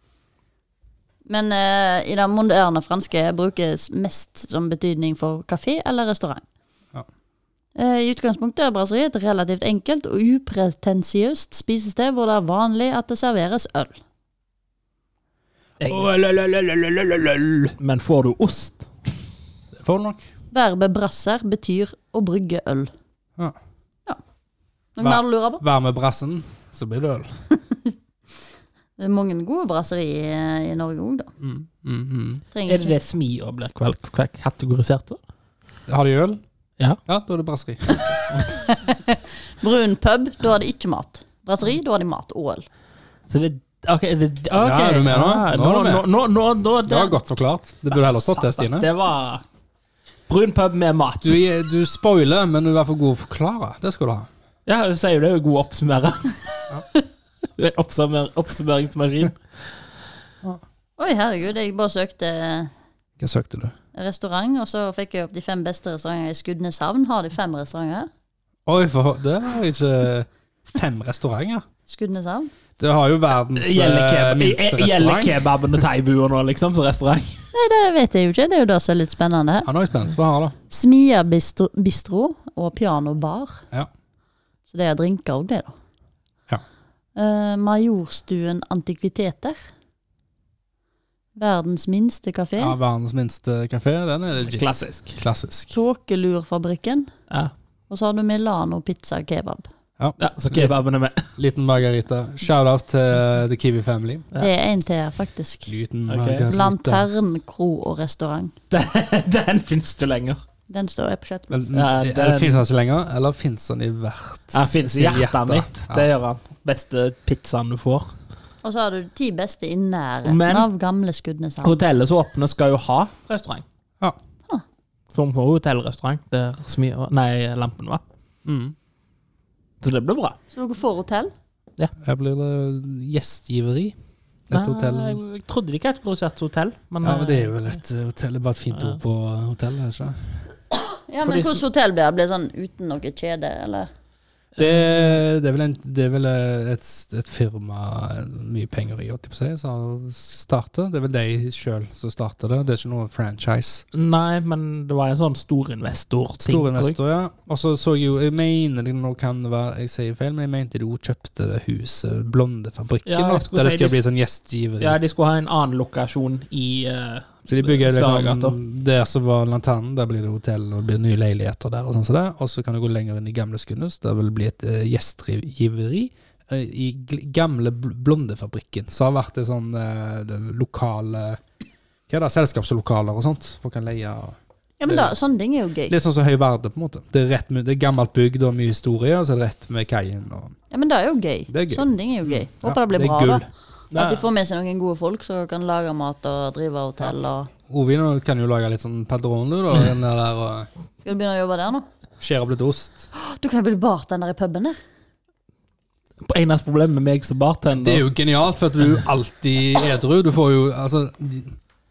Men eh, i det moderne franske brukes mest som betydning for kafé eller restaurant. Ja. Eh, I utgangspunktet er brasseri et relativt enkelt og upretensiøst spisested hvor det er vanlig at det serveres øl. Men får du ost? Det får du nok. Verbet brasser betyr å brygge øl. Ja. Noe Hva- mer du lurer på? Vær med brassen, så blir det øl. Det er mange gode brasseri i, i Norge òg, da. Mm, mm, mm. Trenger Er det ikke. det smia blir kval- kva- kategorisert da? Har de øl? Ja. Ja, da er det brasseri. Brun pub, da er det ikke mat. Brasseri, da er det mat og øl. Så det Ok, det, ok. Ja, er du med nå? Ah, Nå er du med. Nå, nå, nå, nå, Det var godt forklart. Det burde heller stått det, Stine. Det var brun pub med mat. Du, eh, du spoiler, men du er i hvert fall god til å forklare. Det skal du ha. Ja, hun sier jo det er jo god oppsummerer. Du er en oppsummer, oppsummeringsmaskin. Oi, herregud, jeg bare søkte Hva søkte du? restaurant, og så fikk jeg opp de fem beste restaurantene i Skudeneshavn. Har de fem restauranter her? Oi, for det var ikke fem restauranter. Skudeneshavn? Det har jo verdens Gjelder eh, kebab- minste eh, Gjelder restaurant. kebaben og thaibua nå, liksom, som restaurant? Nei, det vet jeg jo ikke. Det er jo det som er litt spennende her. Ja, nå er jeg spent. Hva har du? Smia bistro, bistro og pianobar. Ja. Så det er drinker òg, det, da. Ja. Eh, Majorstuen Antikviteter. Verdens minste kafé. ja, verdens minste kafé. Den er legit. Klassisk. Klassisk. Tåkelurfabrikken. Ja. Og så har du Milano pizza kebab. ja, så kebaben er med. Liten margarita. Shout-out til The Kiwi Family. Ja. Det er en til her, faktisk. Liten Ok. margarita. Lantern kro og restaurant. Den, den finnes ikke lenger. Den står jeg på chat. Men Ja, eller den- finnes han ikke lenger, eller finnes han i hvert Han finnes i sitt hjertet, mitt. Det Ja. gjør han. Beste pizzaen du får. Og så har du ti beste i nærheten Men- av gamle Skudenes hall. Hotellet som åpner, skal jo ha restaurant. Ja. Ah. Form for hotellrestaurant der smia var Nei, lampen var. Mm. Så det blir bra. Så dere får hotell? Her blir det gjestgiveri. Et hotell. Nei, jeg trodde de kategoriserte hotell, men, Ja, men det er vel et hotell. Det er bare et fint ord på hotell, er det Eh. ikke? Ja, For men de som- hvordan hotell blir det? Blir det sånn uten noe kjede, eller? Det, det er vel, en, det er vel eh, et, et firma eh, mye penger i, holdt jeg på å si, som starter. Det er vel de sjøl som starter det. Det er ikke noe franchise. eh, Nei, men det var en sånn storinvestor-ting. Store tror jeg. investor, ja. Og så så jeg jo Jeg mener det nå kan være Jeg sier feil, men jeg mente de også kjøpte det huset, Blondefabrikken, Ja, jeg nå, skulle der det si skal de- bli sånn gjestgiveri. Ja, de skulle ha en annen lokasjon i eh, så de bygger Saragata. liksom der som var lanternen, der blir det hotell og det blir nye leiligheter der. Og sånn som det. Og så kan du gå lenger inn i gamle Skunnhus, der vil det bli et eh, gjestgiveri. eh, I gl- gamle Bl- Blondefabrikken, som har vært det sånn eh, det lokale Hva er det, selskapslokaler og sånt? Folk kan leie og Ja, men da, sånne ting er jo gøy. Litt sånn som Høyverde, på en måte. Det er, rett med, det er gammelt bygd og mye historie, og så er det rett med kaien. Og, Ja, men det er jo gøy. Det er gøy. Mm. Sånne ting er jo gøy. Håper Ja, det blir det er bra, gull. da. At de får med seg noen gode folk som kan lage mat og drive hotell og Ovin kan jo lage litt sånn padron, du, da. Den der, der og Skal du begynne å jobbe der nå? skjære opp litt ost. Du kan jo bli bartender i puben der. Eneste problemet med meg som bartender Det er jo genialt, for at du er alltid edru. Du får jo altså de,